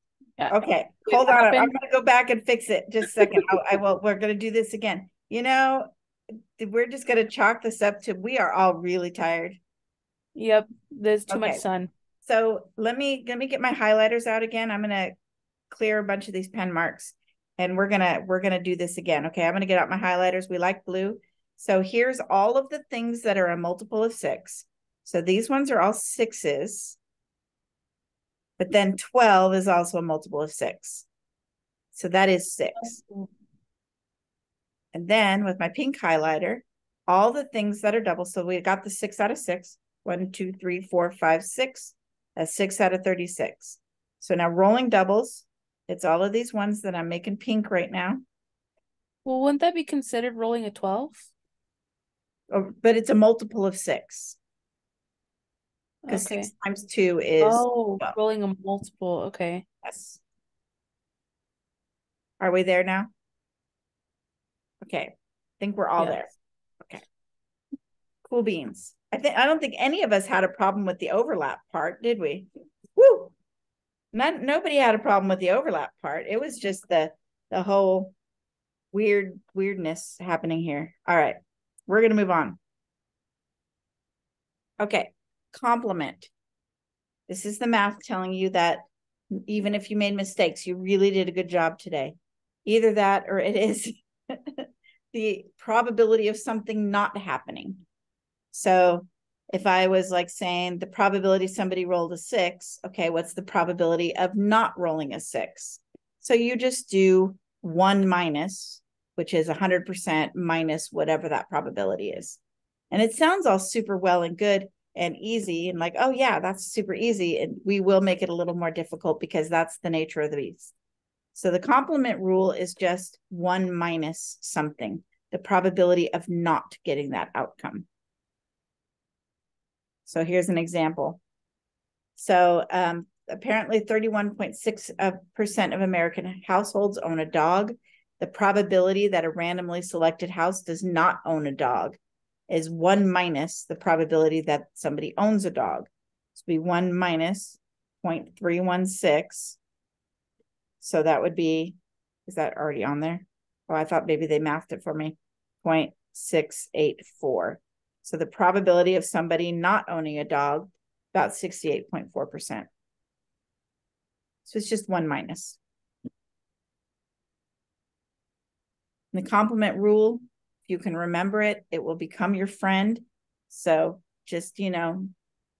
Yeah. Okay, What hold on. I'm gonna go back and fix it. Just a second. I, I will, we're gonna do this again. You know, we're just gonna chalk this up to, we are all really tired. Yep, there's too Okay. much sun. So let me, let me get my highlighters out again. I'm gonna clear a bunch of these pen marks. And we're gonna, we're gonna do this again. Okay, I'm gonna get out my highlighters. We like blue. So here's all of the things that are a multiple of six. So these ones are all sixes. But then twelve is also a multiple of six. So that is six. And then with my pink highlighter, all the things that are double. So we got the six out of six. One, two, three, four, five, six. That's six out of 36. So now rolling doubles, it's all of these ones that I'm making pink right now. Well, wouldn't that be considered rolling a 12? But it's a multiple of six. Because Okay. six times two is Oh, rolling a multiple. Okay. yes. Are we there now? Okay, I think we're all there. Okay. Cool beans. I think, I don't think any of us had a problem with the overlap part, did we? Woo! None, nobody had a problem with the overlap part. It was just the, the whole weird weirdness happening here. All right, we're gonna move on. Okay, complement. This is the math telling you that even if you made mistakes, you really did a good job today. Either that or it is the probability of something not happening. So if I was like saying the probability somebody rolled a six, okay, what's the probability of not rolling a six? So you just do one minus, which is 100% minus whatever that probability is. And it sounds all super well and good and easy and like, oh, yeah, that's super easy. And we will make it a little more difficult because that's the nature of the beast. So the complement rule is just one minus something, the probability of not getting that outcome. So here's an example. So um, apparently 31.6% of American households own a dog. The probability that a randomly selected house does not own a dog is one minus the probability that somebody owns a dog. So be one minus 0.316. So that would be, is that already on there? Oh, I thought maybe they mathed it for me. 0.684. So the probability of somebody not owning a dog, about 68.4%. So it's just one minus. The complement rule, if you can remember it, it will become your friend. So just, you know,